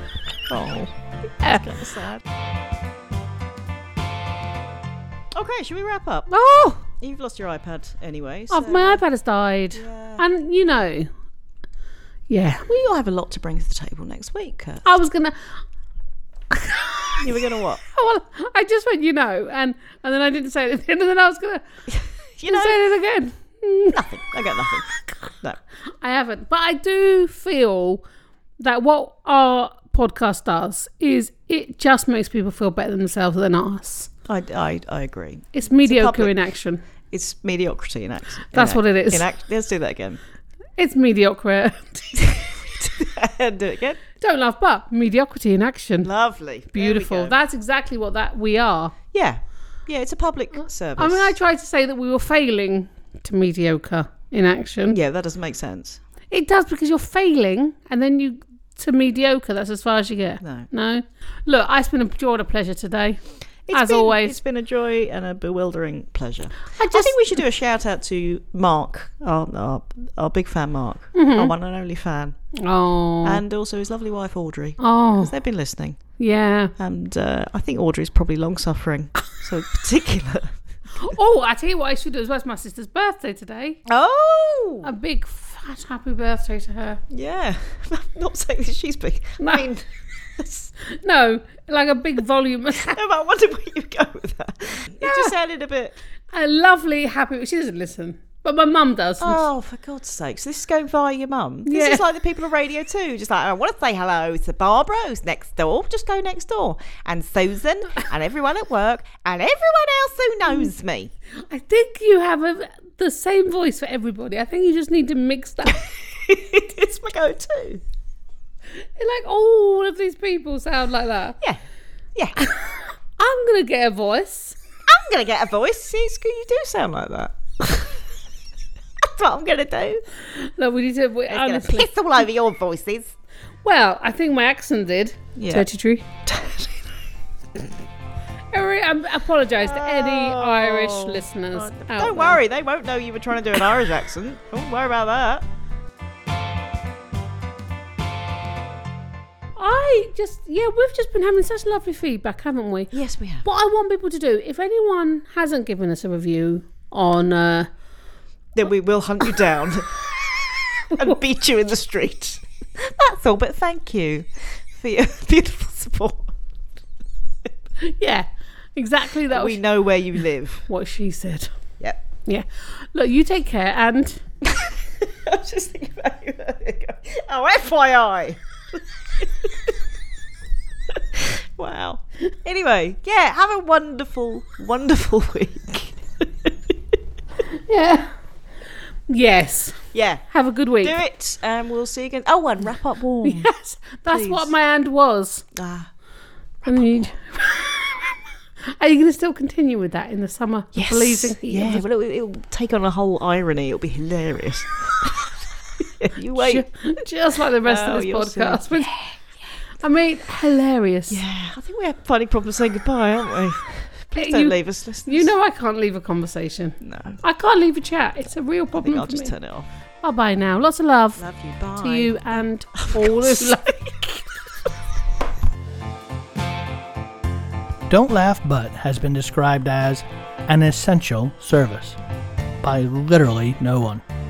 Oh. That's sad. Okay, should we wrap up? Oh, You've lost your iPad anyway. So oh, my iPad has died, and you know, yeah. we all have a lot to bring to the table next week. Kurt. I was gonna. You were going to what? Oh, well, I just went, you know, and and then I didn't say anything, and then I was gonna You know, say it again. nothing. I got nothing. No. I haven't, but I do feel that what our podcast does is it just makes people feel better themselves than us. I, I, I agree. It's mediocre public- in action. It's mediocrity in action. That's what it is. In act- let's do that again. It's mediocre. do it again. Don't laugh, but mediocrity in action. Lovely. There we Beautiful. go. That's exactly what that we are. yeah. Yeah, it's a public service. I mean, I tried to say that we were failing to mediocre in action. yeah, that doesn't make sense. It does because you're failing, and then you to mediocre. That's as far as you get. No. No. Look, it's been a joy and a pleasure today. It's as been- always, it's been a joy and a bewildering pleasure. I I just think we should do a shout out to Mark, our our, our big fan Mark, Mm-hmm. our one and only fan, oh and also his lovely wife Audrey. oh They've been listening, yeah. and uh, I think Audrey's probably long suffering. So particular. Oh, I tell you what, I should do as well. It's my sister's birthday today. oh, A big fat happy birthday to her. yeah. I'm not saying that she's big. No. I mean, No, like a big volume. no, but I wonder where you go with that. It just sounded a bit. a lovely happy. She doesn't listen, but my mum does. Oh, for God's sake! So this is going via your mum. This Yeah. is like the people of Radio Two, just like I want to say hello to Barbara who's next door. Just go next door, and Susan, and everyone at work, and everyone else who knows me. I think you have a, the same voice for everybody. I think you just need to mix that. it's my go-to. like all of these people sound like that. Yeah, yeah. I'm I'm gonna get a voice. gonna get a voice. See, it's good. You do sound like that. That's what I'm gonna do. No, we need to. We, I'm gonna honestly, piss all over your voices. well, I think my accent did. Yeah. Dirty tree. Every- I apologise to any Irish listeners. Don't out there. worry, they won't know you were trying to do an Irish accent. Don't worry about that. I just, yeah, we've just been having such lovely feedback, haven't we? Yes, we have. What I want people to do, if anyone hasn't given us a review on uh, then we will hunt you down and beat you in the street. That's all, but thank you for your beautiful support. Yeah, exactly that. We was know where you live. what she said. Yep. Yeah. Look, you take care and I was just thinking about you. earlier. Oh, FYI. Wow. Anyway, yeah, have a wonderful, wonderful week. Yeah. Yes. yeah, Have a good week. do it, and we'll see you again. Oh, and wrap up warm. Yes. That's what my hand was. Ah, I mean, Are you going to still continue with that in the summer? yes. Blazing heat of yeah, well, it'll, it'll take on a whole irony. It'll be hilarious. you wait. Ju- just like the rest Oh, of this you'll see. podcast. Which, I mean, hilarious. Yeah, I think we're finding problems saying goodbye, aren't we? Please Yeah, don't you- leave us, listeners. You know, I can't leave a conversation. No, I I can't leave a chat. It's a real problem. think I'll for just me. turn it off. Bye bye now. Lots of love Love you. Bye. Oh to you and all who love. Don't Laugh But has been described as an essential service by literally no one.